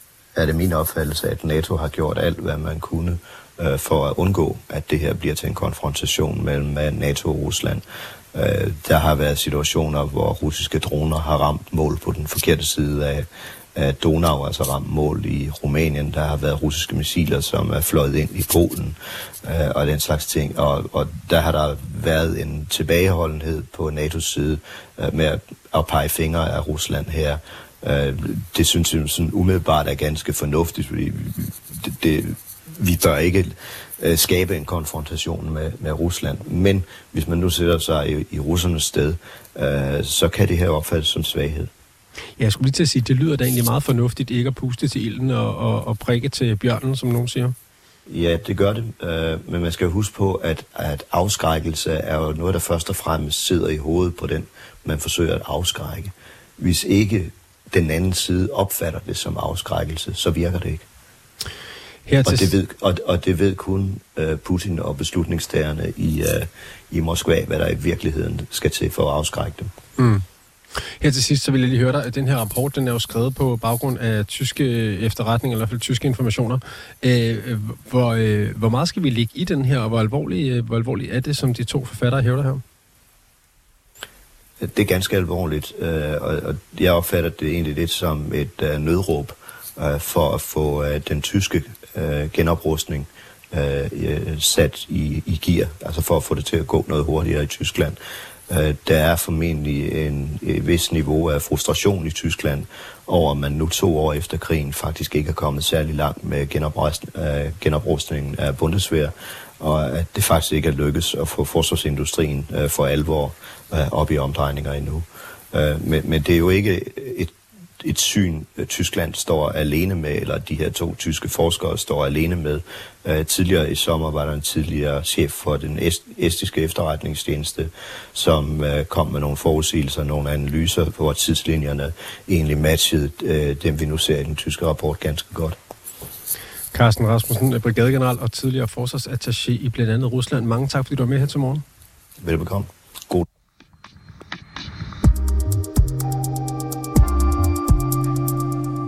er det min opfattelse, at NATO har gjort alt, hvad man kunne for at undgå, at det her bliver til en konfrontation mellem NATO og Rusland. Der har været situationer, hvor russiske droner har ramt mål på den forkerte side af, af Donau, altså ramt mål i Rumænien. Der har været russiske missiler, som er fløjet ind i Polen øh, og den slags ting. Og, og der har der været en tilbageholdenhed på NATO's side øh, med at, at pege fingre af Rusland her. Øh, det synes jeg sådan umiddelbart er ganske fornuftigt, fordi det, det, vi bør ikke øh, skabe en konfrontation med, med Rusland. Men hvis man nu sætter sig i, i russernes sted, øh, så kan det her opfattes som svaghed. Ja, jeg skulle lige til at sige, det lyder da egentlig meget fornuftigt ikke at puste til ilden og, og, og prikke til bjørnen, som nogen siger. Ja, det gør det, øh, men man skal huske på, at, at afskrækkelse er jo noget, der først og fremmest sidder i hovedet på den, man forsøger at afskrække. Hvis ikke den anden side opfatter det som afskrækkelse, så virker det ikke. Her til... og, det ved, og, og det ved kun uh, Putin og beslutningstagerne i, uh, i Moskva, hvad der i virkeligheden skal til for at afskrække dem. Mm. Her til sidst, så vil jeg lige høre dig, at den her rapport, den er jo skrevet på baggrund af tyske øh, efterretninger, eller i hvert fald tyske informationer. Øh, øh, hvor, øh, hvor meget skal vi ligge i den her, og hvor alvorlig, øh, hvor alvorlig er det, som de to forfattere hævder her? Det er ganske alvorligt, øh, og jeg opfatter det egentlig lidt som et øh, nødråb øh, for at få øh, den tyske genoprustning sat i, i gear, altså for at få det til at gå noget hurtigere i Tyskland. Øh, der er formentlig en, et vis niveau af frustration i Tyskland over, at man nu to år efter krigen faktisk ikke er kommet særlig langt med øh, genoprustningen af Bundeswehr, og at det faktisk ikke er lykkedes at få forsvarsindustrien øh, for alvor øh, op i omdrejninger endnu. Øh, men, men det er jo ikke et, et syn, øh, Tyskland står alene med, eller de her to tyske forskere står alene med. Øh, tidligere i sommer var der en tidligere chef for den est- estiske efterretningstjeneste, som øh, kom med nogle forudsigelser, nogle analyser, hvor tidslinjerne egentlig matchede øh, dem, vi nu ser i den tyske rapport ganske godt. Carsten Rasmussen, brigadegeneral og tidligere forsvarsattaché i blandt andet Rusland. Mange tak, fordi du var med her til morgen. Velbekomme.